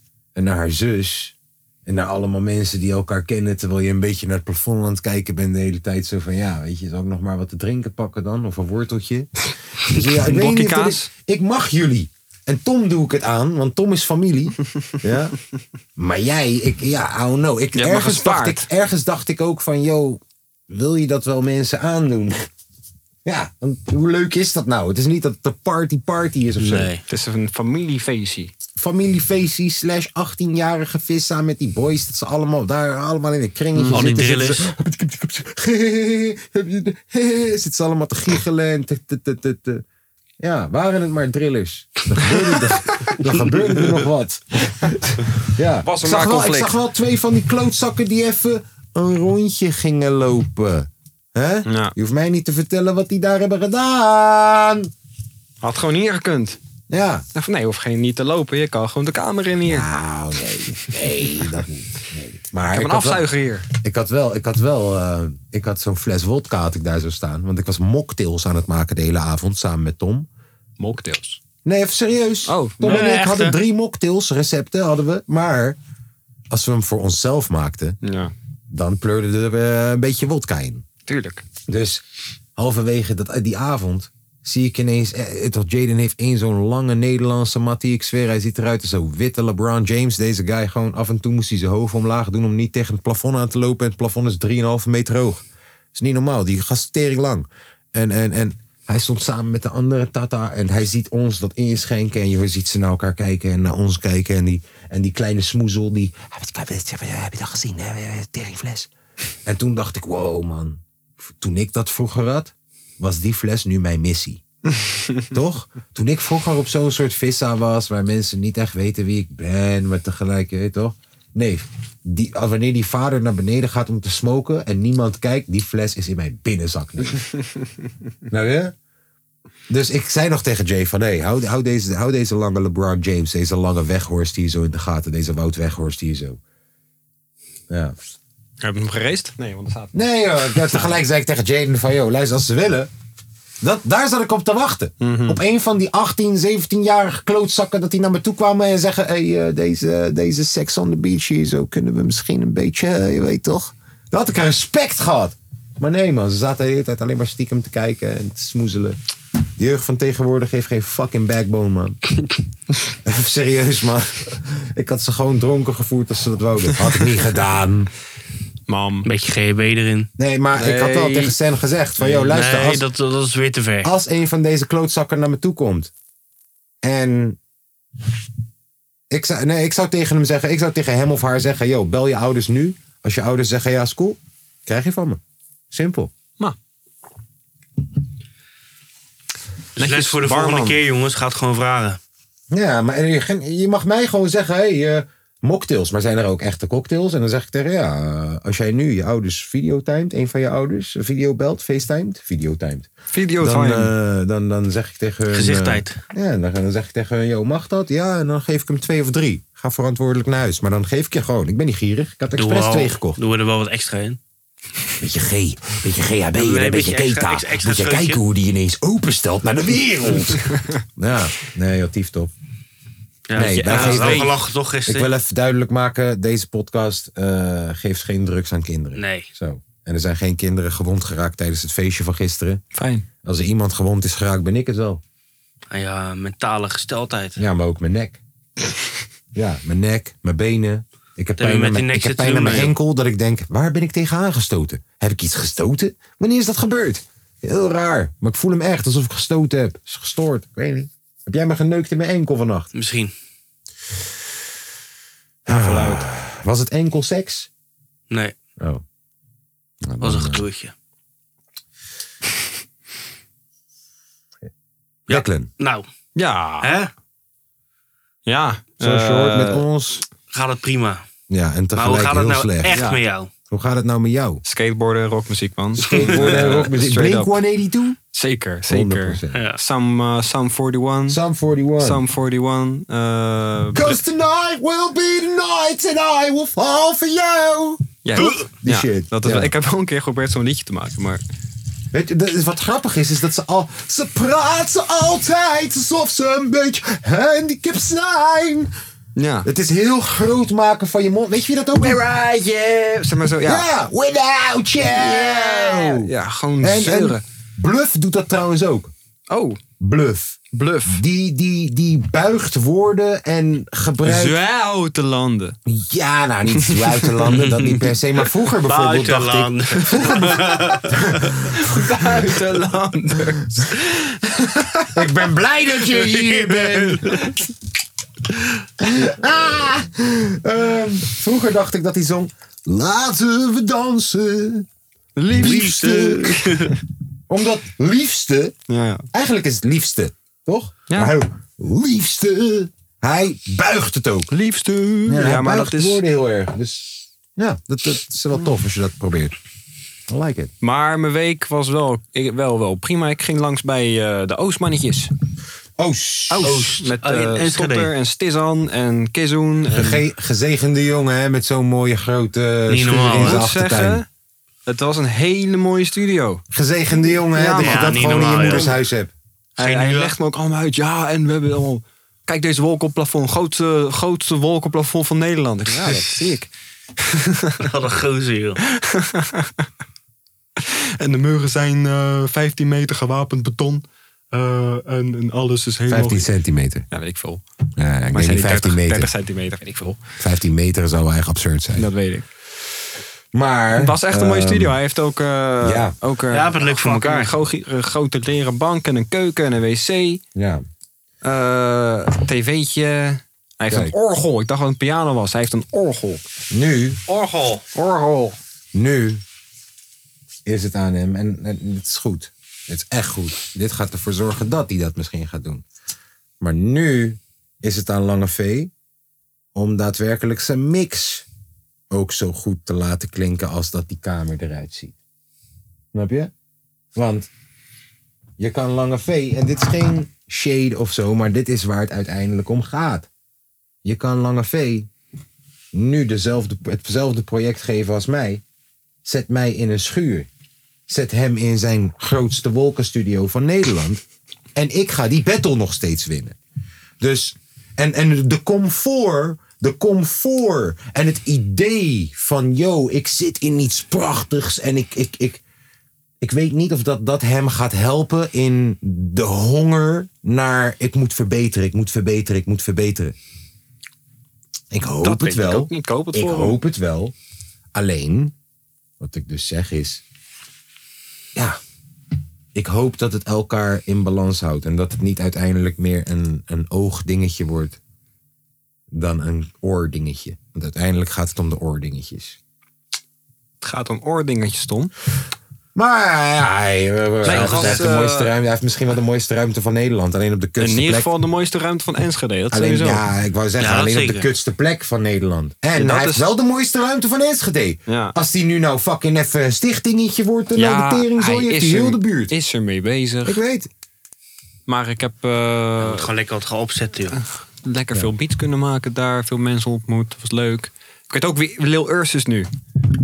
en naar haar zus. En naar allemaal mensen die elkaar kennen, terwijl je een beetje naar het plafond aan het kijken bent de hele tijd. Zo van, ja, weet je, zal ik nog maar wat te drinken pakken dan? Of een worteltje? Dus ja, ik, weet niet of dat Blokkiekaas. ik, ik mag jullie. En Tom doe ik het aan, want Tom is familie. Ja? Maar jij, ik, ja, oh no. Ik, Je hebt me ergens, dacht ik, gespaard. ergens dacht ik ook van, yo, wil je dat wel mensen aandoen? Ja, want hoe leuk is dat nou? Het is niet dat het een party-party is of zo. Nee. Het is een familiefeestje. Familiefeestje slash 18-jarige vissa met die boys. Dat ze allemaal daar allemaal in een kringetje Al die zitten. Zitten ze, zitten ze allemaal te giechelen. En te, te, te, te, te. Ja, waren het maar drillers. Dan gebeurde er, dan gebeurde er nog wat. Ja. Was er ik, zag maar wel, ik conflict. zag wel twee van die klootzakken die even een rondje gingen lopen. hè? Ja. Je hoeft mij niet te vertellen wat die daar hebben gedaan. Had gewoon hier gekund. Ja. Nou, van nee, hoef geen niet te lopen. Je kan gewoon de kamer in hier. Nou, nee. Nee, dat niet. Nee. Maar ik heb een had wel- afzuiger hier. Ik had wel, ik had wel, eh, ik had zo'n fles wodka had ik daar zo staan. Want ik was mocktails aan het maken de hele avond samen met Tom. Mocktails. Nee, even serieus. Oh, Tom nee, en nee, ik echt, hadden hè? drie mocktails recepten hadden we. Maar als we hem voor onszelf maakten, Ja, dan pleurden er eh, een beetje wodka in. tuurlijk. Dus halverwege dat, die avond zie ik ineens... Eh, toch, Jaden heeft één zo'n lange Nederlandse mattie. Ik zweer, hij ziet eruit als zo'n witte LeBron James. Deze guy gewoon af en toe moest hij zijn hoofd omlaag doen... om niet tegen het plafond aan te lopen. En het plafond is 3,5 meter hoog. Dat is niet normaal. Die gast is tering lang. En, en, en hij stond samen met de andere Tata. En hij ziet ons dat inschenken. En je ziet ze naar elkaar kijken en naar ons kijken. En die, en die kleine smoezel die... "Ah, Heb je dat gezien? hè? Teringfles. En toen dacht ik, wow man. Toen ik dat vroeger had, was die fles nu mijn missie. Toch? Toen ik vroeger op zo'n soort vissa was, waar mensen niet echt weten wie ik ben, maar tegelijk, je weet toch? Nee, die, ah, wanneer die vader naar beneden gaat om te smoken en niemand kijkt, die fles is in mijn binnenzak. nu. nou ja. Dus ik zei nog tegen Jay van, hey, hou, hou, deze, hou deze lange LeBron James, deze lange weghorst hier zo in de gaten, deze Wout weghorst hier zo. Ja. Heb je hem gereest? Nee, want dat staat. Nee, joh. Nou, tegelijk zei ik tegen Jaden van, joh, luister, als ze willen. Dat, daar zat ik op te wachten. Op een van die 18, 17-jarige klootzakken dat die naar me toe kwamen en zeggen... hey, eh, deze, deze Sex on the Beach hier zo kunnen we misschien een beetje, eh, je weet toch? Dan had ik respect gehad. Maar nee man, ze zaten de hele tijd alleen maar stiekem te kijken en te smoezelen. De jeugd van tegenwoordig heeft geen fucking backbone, man. Even serieus, man. Ik had ze gewoon dronken gevoerd als ze dat wouden. Had ik niet gedaan. Mam. Beetje GHB erin. Nee, maar ik had wel Nee. tegen Sen gezegd van... joh, Oh, luister, nee, als, dat, dat is weer te ver. als een van deze klootzakken naar me toe komt. En ik zou, nee, ik zou tegen hem zeggen, ik zou tegen hem of haar zeggen, yo, bel je ouders nu. Als je ouders zeggen, ja, is cool, krijg je van me. Simpel. Ma. Dus les voor de volgende keer, jongens. Gaat gewoon vragen. Ja, maar je, gen- je mag mij gewoon zeggen, hé, hey, eh, mocktails. Maar zijn er ook echte cocktails? En dan zeg ik tegen, ja, eh, als jij nu je ouders videotimed, een van je ouders, video belt, facetimed, videotimed. Dan, Videotime. eh, dan, dan zeg ik tegen hun... Gezichttijd. eh, Ja, dan, dan zeg ik tegen hun, joh, mag dat? Ja, en dan geef ik hem twee of drie. Ga verantwoordelijk naar huis. Maar dan geef ik je gewoon. Ik ben niet gierig. Ik had Doen we expres al- twee gekocht. Doen we er wel wat extra in. Beetje G, beetje GHB, een en een beetje beetje extra- keta. extra- extra Moet je scheutje. kijken hoe die ineens openstelt naar de wereld. ja, nee, joh, tief top. Ja, Nee, je- wij ja, dat is geven- wel gelachen toch Ik gisteren? wil even duidelijk maken, deze podcast eh, geeft geen drugs aan kinderen. Nee. Zo. En er zijn geen kinderen gewond geraakt tijdens het feestje van gisteren. Fijn. Als er iemand gewond is geraakt, ben ik het wel. Ah ja, mentale gesteldheid. Ja, maar ook mijn nek. ja, mijn nek, mijn benen. Ik heb Dat heeft pijn, aan met mijn, die nek ik heb te pijn aan doen, mijn joh. enkel dat ik denk, waar ben ik tegen aangestoten? Heb ik iets gestoten? Wanneer is dat gebeurd? Heel raar. Maar ik voel hem echt alsof ik gestoten heb. Is gestoord. Ik weet niet. Heb jij me geneukt in mijn enkel vannacht? Misschien. Ah. Was het enkel seks? Nee, Oh. eh, was een getoertje. Jacqueline. Nou, Ja. hè? Ja. Zoals je Eh, hoort met ons. Gaat het prima. Ja, en Maar hoe tegelijk gaat heel het nou slecht. echt Ja. met jou? Hoe gaat het nou met jou? Skateboarden, rockmuziek, man. Skateboarden, Eh, rockmuziek. straight Blink up. 182? Zeker, zeker. 100%. Ja. Sam, eh, Sam 41. Psalm 41. Sam 41. eh, Cause tonight will be the night and I will fall for you. ja, Die ja, shit, Dat is, ja. Ik heb wel een keer geprobeerd zo'n liedje te maken, maar Weet je, dat is- wat grappig is, is dat ze al... Ze praten altijd alsof ze een beetje handicaps zijn. ja. Het is heel groot maken van je mond. Weet je wie dat ook doet? Zeg maar zo, ja. Ja, without you. Ja, gewoon En, en zeuren. Bluff doet dat trouwens ook. oh, Bluff. bluff. Die, die, die buigt woorden en gebruikt... Zwaar te landen. Ja, nou niet buitenlanden, dat niet per se. Maar vroeger bijvoorbeeld dacht ik... Buitenland. Buitenlanders. Ik ben blij dat je hier bent. Ah, ehm, vroeger dacht ik dat hij zong. Laten we dansen, liefste. Omdat liefste, Ja, ja. eigenlijk is het liefste, toch? Ja. Maar hij- liefste, hij buigt het ook. Liefste. Ja, hij maar buigt dat is... woorden heel erg. Dus ja, dat, dat is wel tof als je dat probeert. I like it. Maar mijn week was wel, ik, wel, wel prima. Ik ging langs bij eh, de Oostmannetjes. Oh, Oost. Met Oh, in eh Enschede. Stopper en Stizan en Kizoen. En Gege- gezegende jongen, hè, met zo'n mooie grote Niet schuur normaal, in hè? ik zijn moet achtertuin. zeggen, het was een hele mooie studio. Gezegende jongen, hè, Ja, dat man. je Ja, dat niet gewoon in je normaal, moeders joh. huis hebt. Hij, hij uur. legt me ook allemaal uit. Ja, en we hebben allemaal... Kijk deze wolk op het plafond. Grootste, grootste wolk op het plafond van Nederland. Ik, ja, dat zie ik. Wat een gozer, joh. En de muren zijn 15 eh, meter gewapend beton. eh, en, alles is helemaal... 15 centimeter. Ja, weet ik veel. Ja, ik Maar denk zijn niet die 15 30, meter. 30 centimeter, weet ik veel. 15 meter zou echt absurd zijn. Dat weet ik. Maar... Het was echt een mooie ehm, studio. Hij heeft ook... eh ja. ook eh, Ja, wat leuk voor fucking elkaar. gro- eh, grote leren bank en een keuken en een wc. Ja. eh tv'tje. Hij heeft Kijk. een orgel. Ik dacht dat het een piano was. Hij heeft een orgel. Nu, Orgel. Orgel. nu is het aan hem. En, en het is goed. Het is echt goed. Dit gaat ervoor zorgen dat hij dat misschien gaat doen. Maar nu is het aan Lange V om daadwerkelijk zijn mix ook zo goed te laten klinken als dat die kamer eruit ziet. Snap je? Want je kan Lange V, en dit is geen shade of zo, maar dit is waar het uiteindelijk om gaat. Je kan Lange V nu dezelfde, hetzelfde project geven als mij. Zet mij in een schuur. Zet hem in zijn grootste wolkenstudio van Nederland. En ik ga die battle nog steeds winnen. Dus, en, en de comfort, de comfort en het idee van, yo, ik zit in iets prachtigs en ik, ik, ik, ik weet niet of dat, dat hem gaat helpen in de honger naar, ik moet verbeteren, ik moet verbeteren, ik moet verbeteren. Ik hoop Dat het weet wel. ik ook niet. Ik hoop het voor hem. hoop het wel. Alleen, wat ik dus zeg is, ja, ik hoop dat het elkaar in balans houdt. En dat het niet uiteindelijk meer een, een oogdingetje wordt dan een oordingetje. Want uiteindelijk gaat het om de oordingetjes. Het gaat om oordingetjes, Tom. Maar ja, hij, hij, gast, heeft de eh, mooiste ruimte, hij heeft misschien wel de mooiste ruimte van Nederland. Alleen op de In kutste ieder plek. geval de mooiste ruimte van Enschede. Dat Alleen, sowieso. ja, ik wou zeggen, Ja, dat alleen op de zeker. kutste plek van Nederland. En dat hij heeft is- wel de mooiste ruimte van Enschede. Ja. Als die nu nou fucking even een stichtingetje wordt, en Ja, de tering zo, hij heeft is die heel er- de buurt. Is er mee bezig. Ik weet. Maar ik heb eh, Moet gewoon lekker wat gaan opzetten, joh. lekker veel beats kunnen maken daar. Veel mensen ontmoet. Dat was leuk. Ik weet ook wie Lil Urs is nu.